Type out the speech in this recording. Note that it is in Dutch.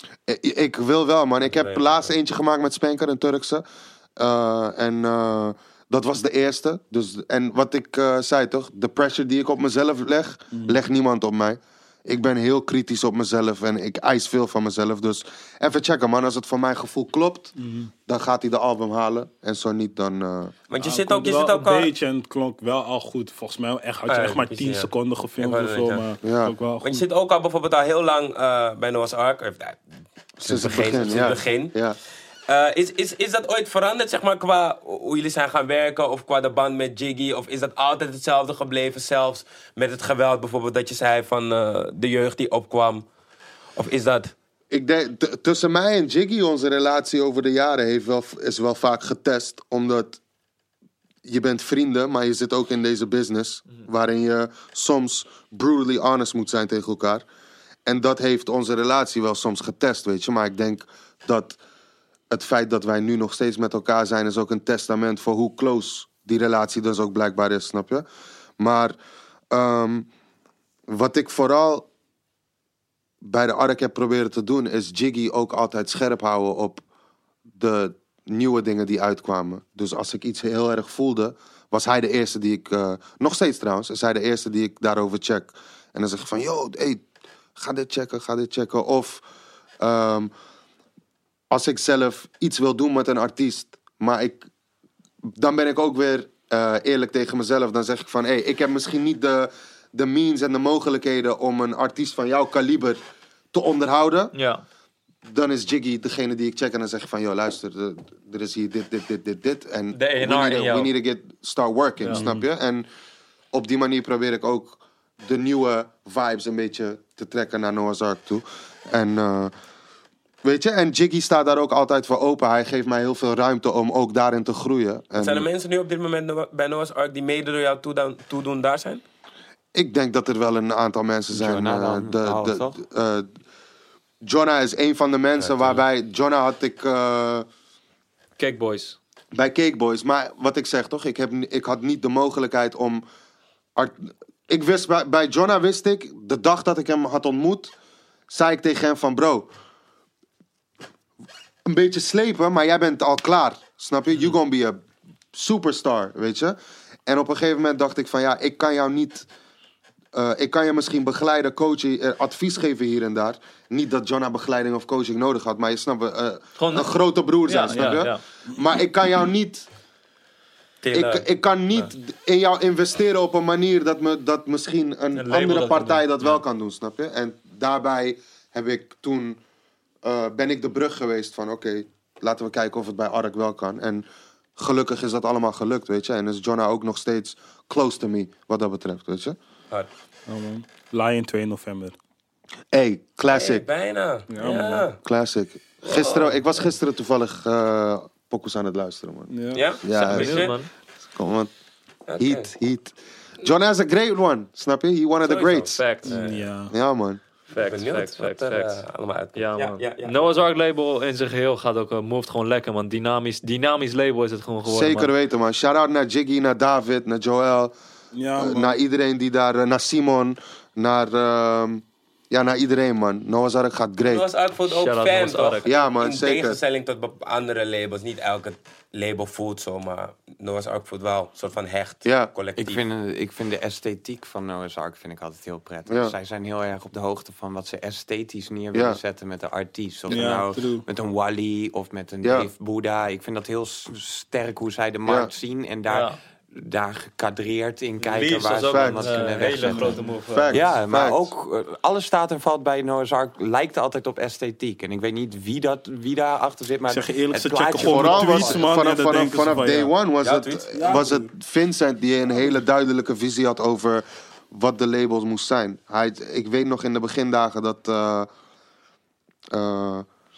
Eh, ik wil wel, man. Ik heb laatst eentje gemaakt met Spanker, een Turkse. Eh, en eh, dat was de eerste. Dus, en wat ik eh, zei toch, de pressure die ik op mezelf leg, legt niemand op mij. Ik ben heel kritisch op mezelf en ik eis veel van mezelf. Dus even checken, man. Als het voor mijn gevoel klopt, dan gaat hij de album halen. En zo niet, dan... eh, Want je Ja, zit het ook, je komt zit wel ook een al... beetje en het klonk wel al goed. Volgens mij echt, had je Ja, echt maar 10 precies, ja. seconden gefilmd Ik wou of zo, net zeggen. maar Ja. het klonk wel Want goed. je zit ook al bijvoorbeeld al heel lang eh, bij Noah's Ark. Of, nou, sinds het begin, begin, sinds ja. het begin. Ja. Eh, is, is, is dat ooit veranderd, zeg maar, qua hoe jullie zijn gaan werken of qua de band met Jiggy? Of is dat altijd hetzelfde gebleven, zelfs met het geweld bijvoorbeeld dat je zei van eh, de jeugd die opkwam? Of is dat... Ik denk, t- tussen mij en Jiggy, onze relatie over de jaren heeft wel, is wel vaak getest. Omdat je bent vrienden, maar je zit ook in deze business. Waarin je soms brutally honest moet zijn tegen elkaar. En dat heeft onze relatie wel soms getest, weet je. Maar ik denk dat het feit dat wij nu nog steeds met elkaar zijn... is ook een testament voor hoe close die relatie dus ook blijkbaar is, snap je? Maar ehm, wat ik vooral bij de Ark heb proberen te doen, is Jiggy ook altijd scherp houden op de nieuwe dingen die uitkwamen. Dus als ik iets heel erg voelde, was hij de eerste die ik. eh, nog steeds trouwens, is hij de eerste die ik daarover check. En dan zeg ik van: yo, hey, ga dit checken, ga dit checken. Of ehm, als ik zelf iets wil doen met een artiest, maar ik dan ben ik ook weer eh, eerlijk tegen mezelf. Dan zeg ik van, hé, hey, ik heb misschien niet de, de means en de mogelijkheden om een artiest van jouw kaliber te onderhouden. Ja. Dan is Jiggy degene die ik check en dan zeg ik van, joh, luister, eh, er is hier dit, dit, dit, dit, dit. En De we, A&R need in to, jou. we need to get, start working, snap je? En op die manier probeer ik ook de nieuwe vibes een beetje te trekken naar Noah's Ark toe. En eh, Weet je, en Jiggy staat daar ook altijd voor open. Hij geeft mij heel veel ruimte om ook daarin te groeien. En Zijn er mensen nu op dit moment no- bij Noah's Ark die mede door jou toedoen, toedoen daar zijn? ik denk dat er wel een aantal mensen zijn. Jonah eh, dan, de, nou, de, toch? eh, Jonah is een van de mensen waarbij... Jonah had ik... eh, Cake Boys. bij Cakeboys. Maar wat ik zeg toch, ik, heb, ni- ik had niet de mogelijkheid om. art- ik wist bij, bij Jonna wist ik, de dag dat ik hem had ontmoet, zei ik tegen hem van bro. Een beetje slepen, maar jij bent al klaar. Snap je? You gonna be a superstar, weet je? En op een gegeven moment dacht ik van ja, ik kan jou niet. eh, ik kan je misschien begeleiden, coachen, eh, advies geven hier en daar. Niet dat Jonna begeleiding of coaching nodig had, maar je snapt, eh, Gewoon- een grote broer zijn, Ja, snap je? ja, ja. Maar ik kan jou niet. Ik, Tillen. ik kan niet in jou investeren op een manier dat, me, dat misschien een, Een label andere dat kan partij doen. dat wel kan doen, snap je? En daarbij heb ik toen, eh, ben ik de brug geweest van oké, laten we kijken of het bij Ark wel kan. En gelukkig is dat allemaal gelukt, weet je? En is Jonna ook nog steeds close to me wat dat betreft, weet je? Hard. Lion 2 november. Hey, Hey, classic, bijna. Ja. Ja? classic. Gisteren, ik was gisteren toevallig eh pokus aan het luisteren, man. ja? Ja, Weet Benieuwd, je? man. Kom on. Oké. Heat, heat. John has a great one, snap je? He one of the Sowieso. greats. Fact. Ja. Ja, man. Fact, Benieuwd fact, wat fact, er fact. eh, allemaal uitkomt. Ja, man. ja, ja. Noah's Ark label in zijn geheel gaat ook, eh, moved gewoon lekker, man. Dynamisch, dynamisch label is het gewoon geworden, Zeker man. weten, man. Shout-out naar Jiggy, naar David, naar Joel. Ja, eh, man. naar iedereen die daar... eh, naar Simon, naar... ehm, ja, naar iedereen, man. Noah's Ark gaat great. Noah's Ark voelt ook Shout-out fan, Noah's toch? Ark. Ja, man, In zeker. tegenstelling tot be- andere labels. Niet elke label voelt zo, maar Noah's Ark voelt wel een soort van hecht, Ja. collectief. Ik vind, eh, ik vind de esthetiek van Noah's Ark vind ik altijd heel prettig. Ja. Zij zijn heel erg op de hoogte van wat ze esthetisch neer willen Ja. zetten met de artiest. Of Ja, nou true. met een Wally of met een Ja. Dave Buddha. Ik vind dat heel s- sterk hoe zij de markt zien en daar, Ja. daar gekadreerd in kijken Leaves waar was ook ze een wat eh, kunnen hele wegzetten. grote move. eh. Fact. Ja, maar Facts. ook eh, alles staat en valt bij Noah's Ark. Lijkt altijd op esthetiek. En ik weet niet wie, dat, wie daar achter zit, maar Ik zeg je eerlijk, het ze checken plaatje gewoon vooral Vooral tweets, was, man, vanaf, en dan vanaf, denken ze vanaf van, day ja. one was, Ja, het, tweets. was het Vincent die een hele duidelijke visie had over wat de labels moest zijn. Hij, ik weet nog in de begindagen dat... eh, eh,